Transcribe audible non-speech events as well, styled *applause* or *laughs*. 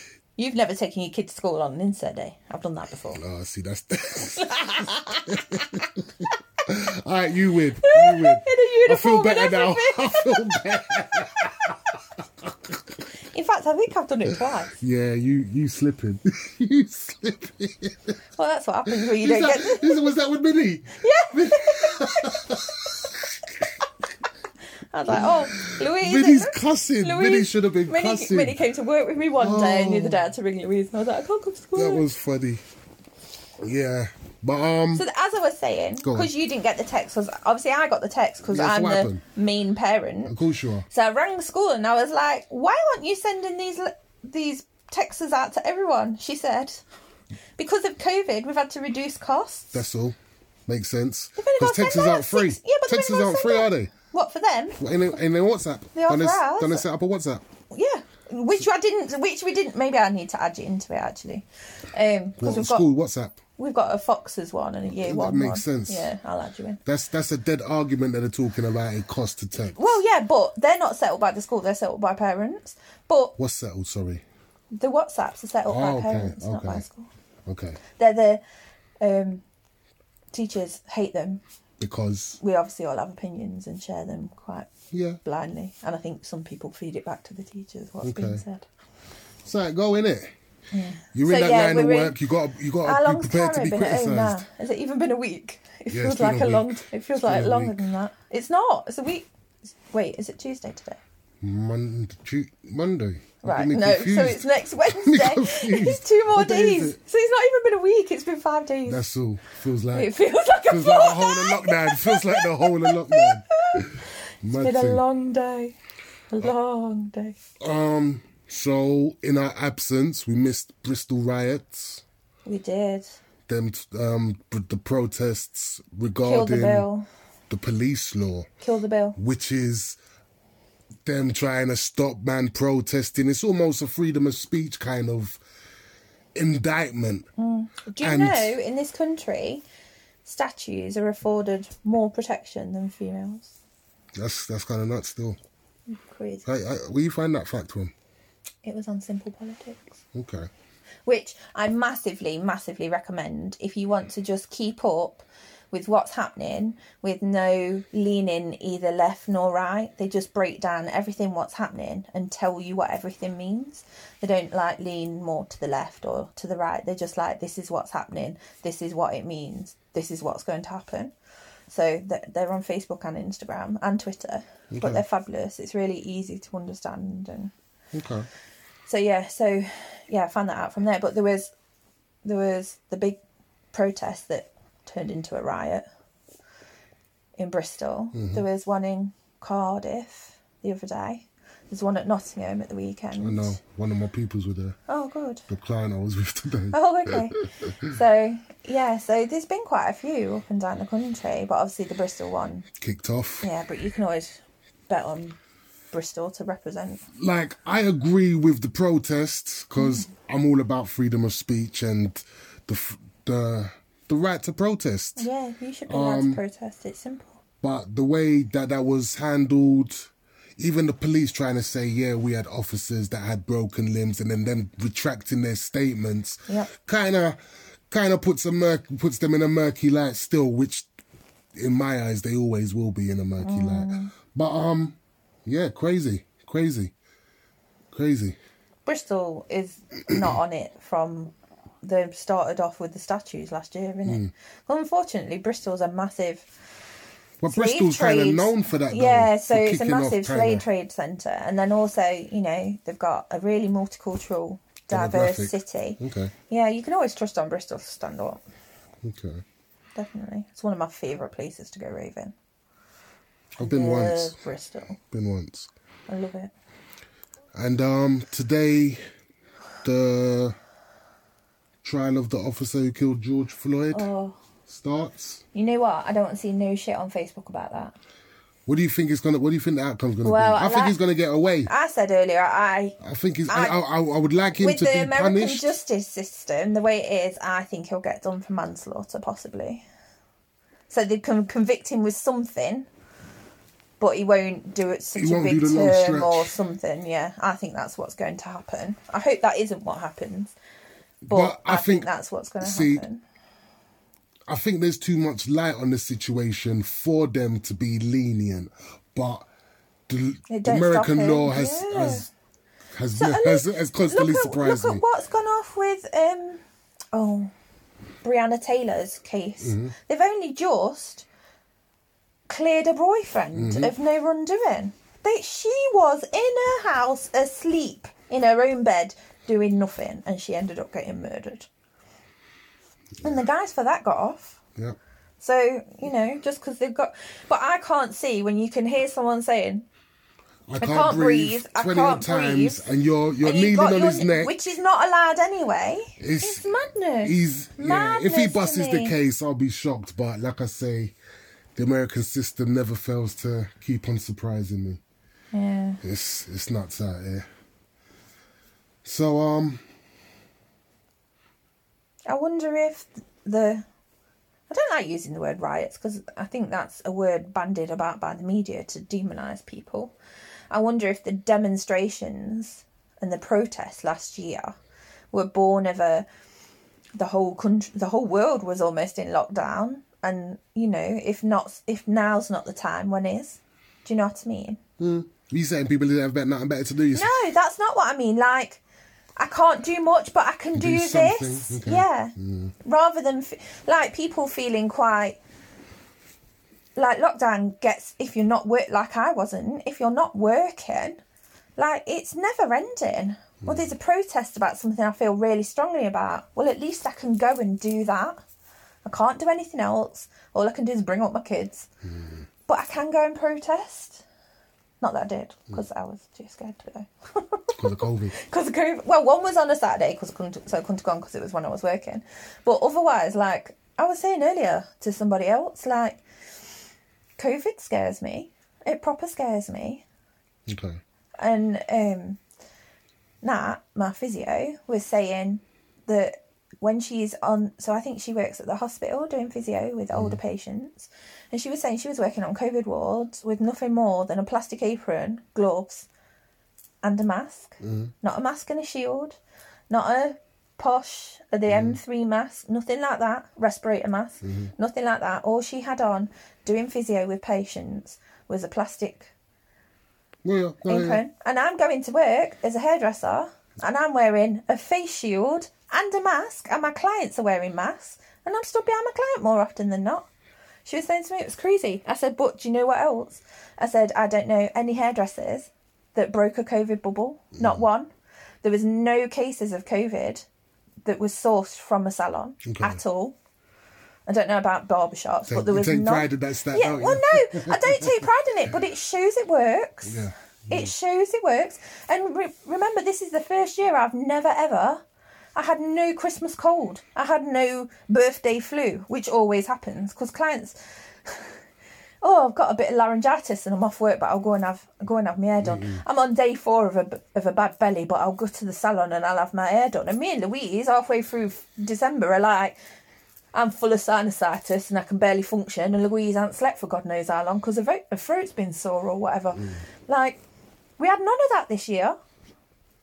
You've never taken your kid to school on an insert day. I've done that before. oh, see, that's. *laughs* All right, you win. You win. I feel uniform and better now. everything. I feel better. In fact, I think I've done it twice. *laughs* Yeah, you you slipping. *laughs* you slipping. Well, that's what happens when you Is don't that, get. the- is- was that with Minnie? I was like, oh, Louise. Minnie's cussing. Louise- Minnie should have been Minnie, cussing. Minnie came to work with me one day, and the other day I had to ring Louise, and I was like, I can't come to school. That was funny. Yeah, but um. So th- as I was saying, Go on. because you didn't get the text, because obviously I got the text because Yeah, so I'm the what happened? mean parent. Of course you are. So I rang school and I was like, "Why aren't you sending these le- these texts out to everyone?" She said, "Because of COVID, we've had to reduce costs." That's all. Makes sense. They've only Because got Texas send out aren't free. six- yeah, but they've Texas only got aren't send free, out- are they? What for them? And they, and they WhatsApp. They are Done for us. done they set up a WhatsApp? Yeah, which I didn't. Which we didn't. Maybe I need to add you into it actually, um, What, because we've school got WhatsApp. we've got a Foxes one and a Year That One. makes one. sense. Yeah, I'll add you in. That's that's a dead argument that they're talking about. It costs to text. Well, yeah, but they're not settled by the school; they're settled by parents. But What's settled? Sorry. the WhatsApps are settled Oh, by okay, parents, not by okay. school. Okay. They're the um, teachers hate them. Because We obviously all have opinions and share them quite yeah, blindly, and I think some people feed it back to the teachers what's being Okay. said. it's like go in it. You're in So, that yeah, line of we're in- work. You got you How got to long's be prepared to Caro be been at home criticised. now? Has it even been a week? It Yeah, it's feels been like a a, long. week. It feels It's been like a longer week. than that. It's not. It's a week. Wait, is it Tuesday today? Monday. Tu- Monday. You Right. get me No. confused. So *laughs* it's next Wednesday. confused. it's *laughs* two more What day is days. it? So it's not even been a week. It's been five days. That's all. Feels like It feels like a feels like the fortnight. whole of lockdown. Feels like the whole of *laughs* lockdown. Mad It's been a thing. long day. A long day. Um. So in our absence, we missed Bristol riots. We did. Them. Um. The protests Kill regarding the bill. the police law, Kill the bill. which is them trying to stop man protesting. It's almost a freedom of speech kind of indictment. Do you And- know in this country, statues are afforded more protection than females? That's that's kind of nuts. Still, Crazy. hey, I, where you find that fact from? It was on Simple Politics, Okay. which I massively, massively recommend if you want to just keep up with what's happening with no leaning either left nor right. They just break down everything what's happening and tell you what everything means. They don't like lean more to the left or to the right. They're just like, this is what's happening, this is what it means, this is what's going to happen. So th- they're on Facebook and Instagram and Twitter, but Okay. they're fabulous. It's really easy to understand and Okay. so yeah so yeah i found that out from there but there was there was the big protest that turned into a riot in bristol there was one in cardiff the other day there's one at nottingham at the weekend I know one of my pupils were there. oh good The client I was with today. oh okay so yeah so there's been quite a few up and down the country but obviously the bristol one Kicked off. yeah but you can always bet on Bristol to represent. like I agree with the protests because I'm all about freedom of speech and the f- the the right to protest. Yeah, you should be allowed to protest. It's simple. But the way that that was handled, even the police trying to say, yeah, we had officers that had broken limbs, and then them retracting their statements, Yep. kind of kind of puts a murk puts them in a murky light still, which in my eyes they always will be in a murky Mm. light. But um, yeah, crazy, crazy, crazy. Bristol is not on it from they started off with the statues last year, isn't Hmm. it? Well, unfortunately, Bristol's a massive But slave Bristol's kind of trade. known for that. Though, Yeah, so for it's a kicking off massive kinda. slave trade centre, and then also you know they've got a really multicultural, diverse Demographic. city. Okay, Yeah, you can always trust on Bristol to stand up. okay. Definitely, it's one of my favourite places to go raving. I've been once. Love Bristol, Been once. I love it. And um, today, the trial of the officer who killed George Floyd Oh, starts. you know what? I don't want to see no shit on Facebook about that. What do you think is gonna? What do you think the outcome's gonna Well, be? I I, think like- he's gonna get away. I said earlier, I I think he's. I- I, I, I would like him with to the be American punished. justice system, the way it is, I think he'll get done for manslaughter, possibly. So they can convict him with something, but he won't do it such He a won't big do the long term or stretch. something. Yeah, I think that's what's going to happen. I hope that isn't what happens, but But I, I think, think- that's what's going to see, happen. I think there's too much light on the situation for them to be lenient, but the, It the don't American stop it. law has Yeah. has has, So, and has, look- has constantly look at, surprised look me. at what's gone off with um oh Brianna Taylor's case. Mm-hmm. They've only just cleared a boyfriend Mm-hmm. of no wrongdoing. That she was in her house asleep in her own bed doing nothing and she ended up getting murdered. And the guys for that got off. Yeah. So, you know, just because they've got. But I can't see when you can hear someone saying, I can't, can't breathe, breathe, I 20 can't times, breathe. and you're you're and you've kneeling got on your his n- neck. Which is not allowed anyway. It's, It's- madness. He's yeah, if he madness, busts isn't the it? case, I'll be shocked. But like I say, the American system never fails to keep on surprising me. Yeah. It's it's nuts out here. So um, I wonder if the. I don't like using the word riots because I think that's a word bandied about by the media to demonise people. I wonder if the demonstrations and the protests last year were born of a. The whole country, the whole world was almost in lockdown, and you know, if not, if now's not the time, when is? Do you know what I mean? you saying people didn't have bet- nothing better to do? You No, that's not what I mean. Like, I can't do much, but I can do, do this. something, okay. Mm. Yeah. Rather than f- like people feeling quite like lockdown gets if you're not work like I wasn't. If you're not working, like it's never ending. Hmm. Well, there's a protest about something I feel really strongly about. Well, at least I can go and do that. I can't do anything else. All I can do is bring up my kids. Hmm. But I can go and protest. Not that I did, because I was too scared to go. *laughs* because of COVID. Because well, one was on a Saturday because I couldn't, so I couldn't have gone because it was when I was working. But otherwise, like I was saying earlier to somebody else, like COVID scares me. It proper scares me. Okay. And um, Nat, my physio, was saying that when she's on, so I think she works at the hospital doing physio with older patients, and she was saying she was working on COVID wards with nothing more than a plastic apron, gloves, and a mask. Not a mask and a shield, not a posh, the M3 mask, nothing like that, respirator mask, nothing like that. All she had on doing physio with patients was a plastic Well, yeah, no, yeah. apron, and I'm going to work as a hairdresser, and I'm wearing a face shield and a mask, and my clients are wearing masks, and I'm still behind my client more often than not. She was saying to me it was crazy. I said, but do you know what else? I said, I don't know any hairdressers that broke a COVID bubble, Mm. not one. There was no cases of COVID that was sourced from a salon Okay. at all. I don't know about barbershops, Take- but there you was take none. pride in that stat, Yeah, don't well, you? no, I don't take pride in it, but it shows it works. Yeah. Mm. It shows it works. And re- remember, this is the first year I've never ever. I had no Christmas cold. I had no birthday flu, which always happens because clients. *sighs* oh, I've got a bit of laryngitis and I'm off work, but I'll go and have go and have my hair done. Mm-hmm. I'm on day four of a b- of a bad belly, but I'll go to the salon and I'll have my hair done. And me and Louise, halfway through f- December, are like, I'm full of sinusitis and I can barely function. And Louise hasn't slept for God knows how long because her, throat- her throat's been sore or whatever. Mm. Like, we had none of that this year.